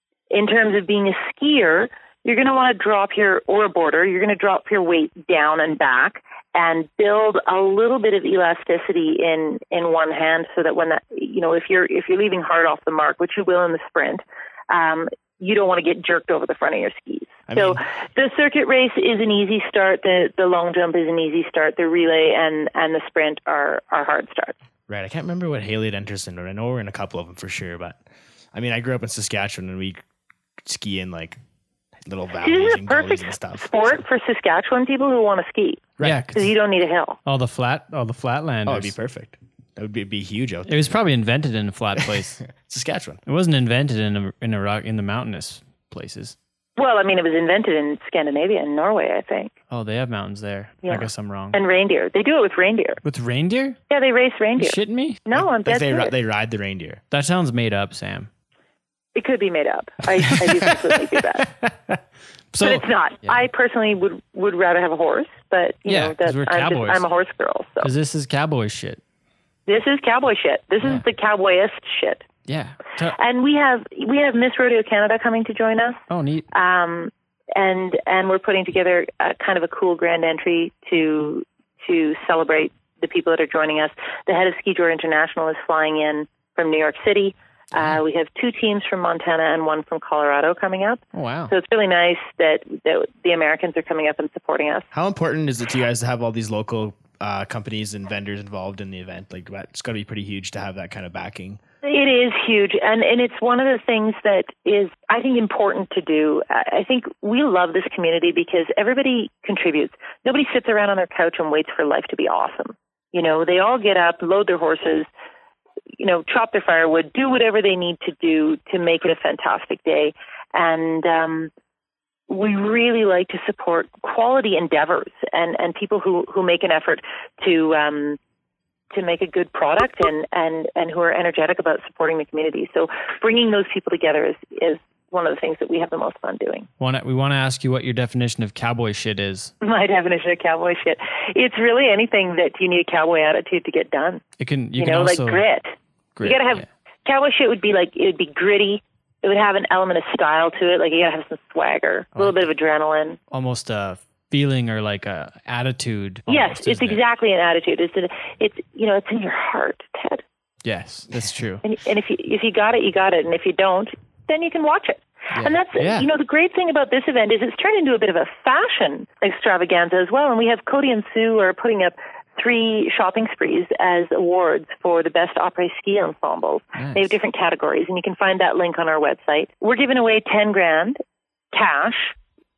in terms of being a skier, you're going to want to drop your or a border. You're going to drop your weight down and back and build a little bit of elasticity in in one hand, so that when that you know if you're if you're leaving hard off the mark, which you will in the sprint, um, you don't want to get jerked over the front of your skis. so the circuit race is an easy start. The the long jump is an easy start. The relay and and the sprint are are hard starts. Right. I can't remember what Haley had enters in, but I know we're in a couple of them for sure. But I mean, I grew up in Saskatchewan, and we ski in like little valleys This is a and gullies perfect and stuff. sport for Saskatchewan people who want to ski Yeah, because 'cause you don't need a hill. all the flat, all the flatlanders. Oh, it'd be perfect. That would be, be huge out there. it was probably invented in a flat place. Saskatchewan. it wasn't invented in a, in a rock in the mountainous places. Well, I mean, it was invented in Scandinavia and Norway, I think, Oh, they have mountains there. I Yeah. guess I'm wrong. and reindeer. They do it with reindeer. With reindeer? Yeah, they race reindeer. You shitting me? No, I'm Like dead they ri- serious. they ride the reindeer. That sounds made up, Sam. It could be made up. I, I do completely do that, So but it's not. I personally would would rather have a horse, but you Yeah, know, 'cause that's, we're I'm, cowboys. just, I'm a horse girl. So 'cause this is cowboy shit. this is cowboy shit. This is the cowboyist shit. Yeah. Ta- And we have we have Miss Rodeo Canada coming to join us. oh, neat. um, and and we're putting together a, kind of a cool grand entry to to celebrate the people that are joining us. The head of Ski Tour International is flying in from New York City. Mm-hmm. Uh, we have two teams from Montana and one from Colorado coming up. Oh, wow. So it's really nice that, that the Americans are coming up and supporting us. How important is it to you guys to have all these local uh, companies and vendors involved in the event? Like, it's got to be pretty huge to have that kind of backing. It is huge, and and it's one of the things that is I think important to do. I I think we love this community because everybody contributes. Nobody sits around on their couch and waits for life to be awesome. You know, they all get up, load their horses, you know, chop their firewood, do whatever they need to do to make it a fantastic day, and um, we really like to support quality endeavors and and people who who make an effort to. Um, to make a good product and, and, and who are energetic about supporting the community. So bringing those people together is, is one of the things that we have the most fun doing. Wanna, we want to ask you what your definition of cowboy shit is. My definition of cowboy shit. It's really anything that you need a cowboy attitude to get done. It can you, You, can know, also like grit. grit, You gotta have yeah. cowboy shit would be like it would be gritty. It would have an element of style to it. Like you gotta have some swagger, a little bit of adrenaline. almost a feeling or like a attitude. yes, almost, it's isn't it? exactly an attitude. It's an, it's you know it's in your heart, Ted. Yes, that's true. and, and if you if you got it, you got it, and if you don't, then you can watch it. And that's Yeah. you know the great thing about this event is it's turned into a bit of a fashion extravaganza as well. And we have Cody and Sue are putting up three shopping sprees as awards for the best opera ski ensembles. They have different categories, and you can find that link on our website. We're giving away ten grand cash